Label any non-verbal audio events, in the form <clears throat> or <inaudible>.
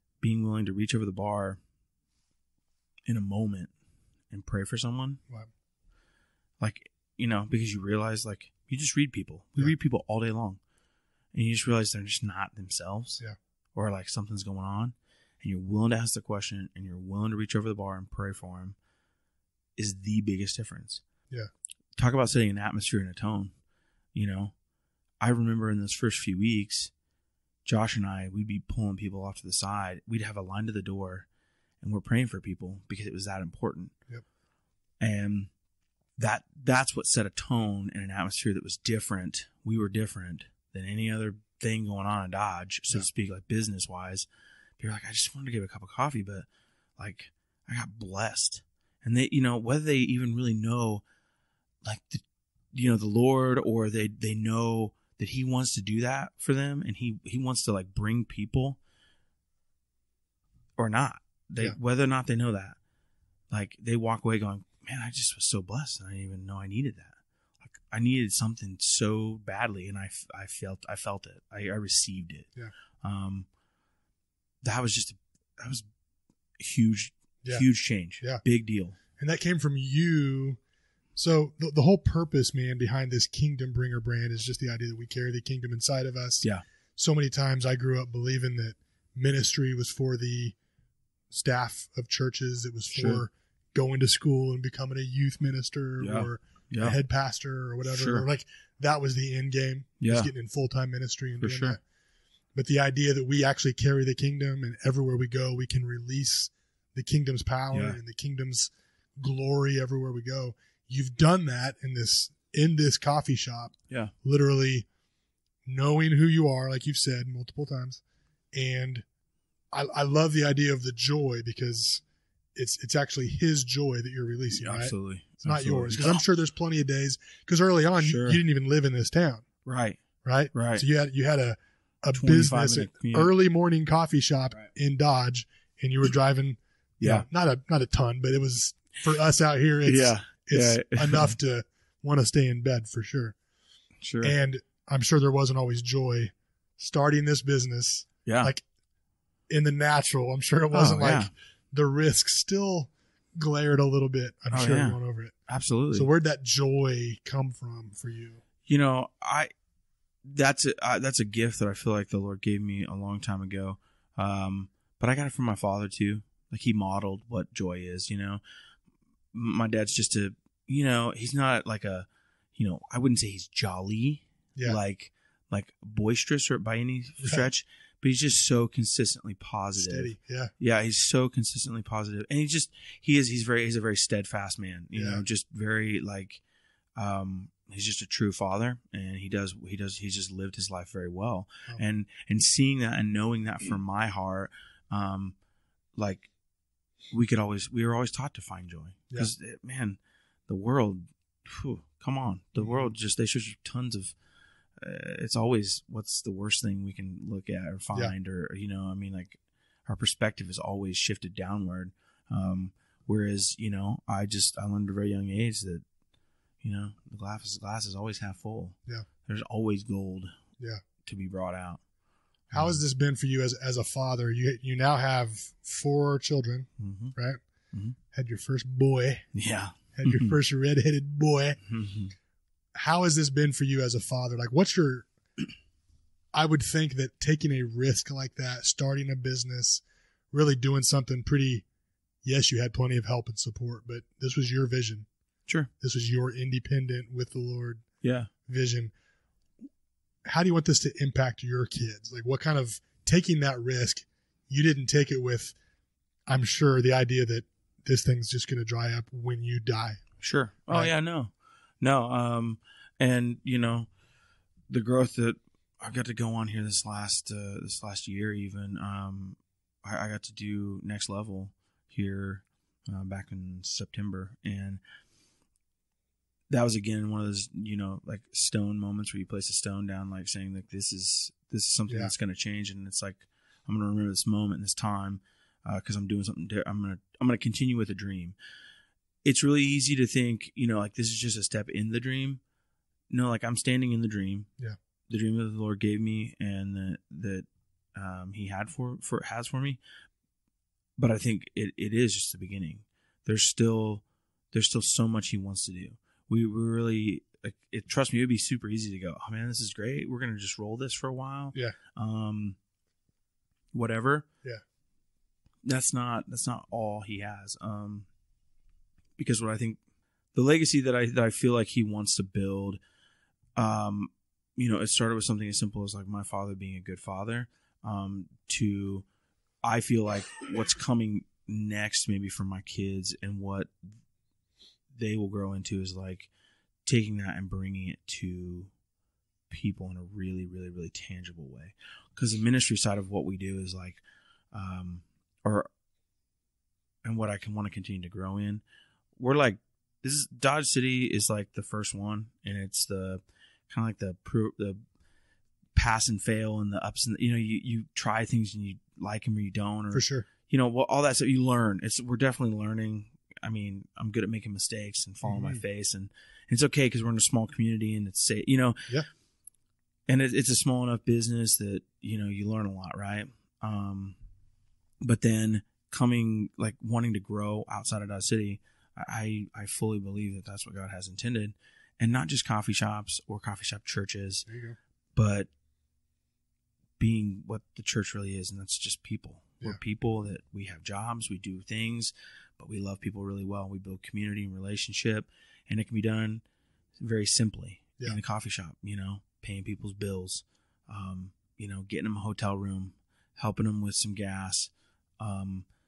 being willing to reach over the bar in a moment and pray for someone, Wow. like you know, because you realize like you just read people. We Yeah. read people all day long, and you just realize they're just not themselves. Yeah. Or like something's going on, and you're willing to ask the question, and you're willing to reach over the bar and pray for them, is the biggest difference. Yeah. Talk about setting an atmosphere and a tone. You know, I remember in those first few weeks, Josh and I, we'd be pulling people off to the side. We'd have a line to the door, and we're praying for people because it was that important. And that that's what set a tone and an atmosphere that was different. We were different than any other thing going on in Dodge, so Yeah. to speak, like business wise. You're like, I just wanted to get a cup of coffee, but like I got blessed. And they, you know, whether they even really know, like the, you know, the Lord, or they they know that He wants to do that for them, and He He wants to like bring people, or not. They Yeah. whether or not they know that, like they walk away going, man, I just was so blessed. I didn't even know I needed that. Like I needed something so badly, and I, I felt I felt it. I, I received it. Yeah. Um, that was just that was a huge, Yeah. huge change. Yeah. Big deal. and that came from you. So the, the whole purpose, man, behind this Kingdom Bringer brand is just the idea that we carry the kingdom inside of us. Yeah. So many times I grew up believing that ministry was for the staff of churches. It was for Sure. Going to school and becoming a youth minister Yeah. or a head pastor or whatever. Sure. Or like that was the end game. Yeah. Just getting in full time ministry and For doing sure. that. But the idea that we actually carry the kingdom and everywhere we go, we can release the kingdom's power Yeah. and the kingdom's glory everywhere we go. You've done that in this in this coffee shop. Yeah. Literally knowing who you are, like you've said multiple times. And I, I love the idea of the joy because it's it's actually his joy that you're releasing, right? Absolutely. It's not Absolutely. yours. Because I'm sure there's plenty of days because early on you- Sure. you, didn't even live in this town, Right. right? Right. So you had you had a a business, minute commute. early morning coffee shop Right. in Dodge, and you were driving. you Yeah. know, not a not a ton, but it was for us out here. It's, yeah. it's Yeah. <laughs> enough to want to stay in bed for sure. Sure. And I'm sure there wasn't always joy starting this business yeah. like in the natural. I'm sure it wasn't Oh, like yeah. The risk still glared a little bit. I'm Oh, sure yeah. going over it. Absolutely. So where'd that joy come from for you? you know i that's a uh, that's a gift that i feel like the lord gave me a long time ago um but i got it from my father too like he modeled what joy is you know my dad's just a you know he's not like a you know i wouldn't say he's jolly Yeah. like like boisterous or by any <laughs> stretch but he's just so consistently positive Steady. Yeah. yeah, he's so consistently positive, and he just he is he's very he's a very steadfast man. You Yeah. know, just very like um he's just a true father, and he does he does he's just lived his life very well, Oh. and and seeing that and knowing that from my heart, um, like we could always we were always taught to find joy Yeah. because man, the world, phew, come on, the Mhm. world just they show you tons of. Uh, it's always what's the worst thing we can look at or find or you know i mean like our perspective is always shifted downward. Um, whereas, you know, I just I learned at a very young age that, you know, the glass is glass is always half full. Yeah. There's always gold. Yeah. To be brought out. How has this been for you as as a father? You you now have four children, hmm right? Mhm. Had your first boy, Yeah. had your first redheaded boy. How has this been for you as a father? Like, what's your? <clears throat> I would think that taking a risk like that, starting a business, really doing something pretty. Yes, you had plenty of help and support, but this was your vision. Sure. This was your independent with the Lord Yeah. vision. How do you want this to impact your kids? Like, what kind of taking that risk? You didn't take it with, I'm sure, the idea that this thing's just going to dry up when you die. Sure. Oh Right. yeah, no, no. Um, and you know, the growth that I got to go on here this last uh, this last year, even um, I, I got to do next level here uh, back in September, and that was again one of those you know like stone moments where you place a stone down, like saying like this is this is something Yeah. that's going to change, and it's like I'm going to remember this moment, this time, because I'm doing something. Di- I'm gonna I'm gonna continue with a dream. It's really easy to think, you know, like this is just a step in the dream. No, like I'm standing in the dream. Yeah. The dream that the Lord gave me and that that um, He had for for has for me. But I think it, it is just the beginning. There's still there's still so much He wants to do. We we really like it. Trust me, it would be super easy to go. Oh man, this is great. We're gonna just roll this for a while. Yeah. Um. Whatever. Yeah. That's not that's not all He has. Um. Because what I think the legacy that I that I feel like he wants to build, um, you know, it started with something as simple as like my father being a good father, um, to I feel like what's coming next maybe for my kids and what they will grow into is like taking that and bringing it to people in a really really really tangible way. Because the ministry side of what we do is like um or and what i can want to continue to grow in we're like this is dodge city is like the first one and it's the kind of like the pro, the pass and fail and the ups and you know you you try things and you like them or you don't or for sure. you know well, all that stuff you learn. It's we're definitely learning. I mean i'm good at making mistakes and falling on my face and it's okay because we're in a small community and it's safe you know? Yeah. and it, it's a small enough business that you know you learn a lot right? Um but then coming like wanting to grow outside of Dodge City i i fully believe that that's what god has intended and not just coffee shops or coffee shop churches There you go. but being what the church really is, and that's just people. We're people that we have jobs, we do things, but we love people really well. We build community and relationship, and it can be done very simply Yeah. in a coffee shop. You know, paying people's bills, um, you know, getting them a hotel room, helping them with some gas, um,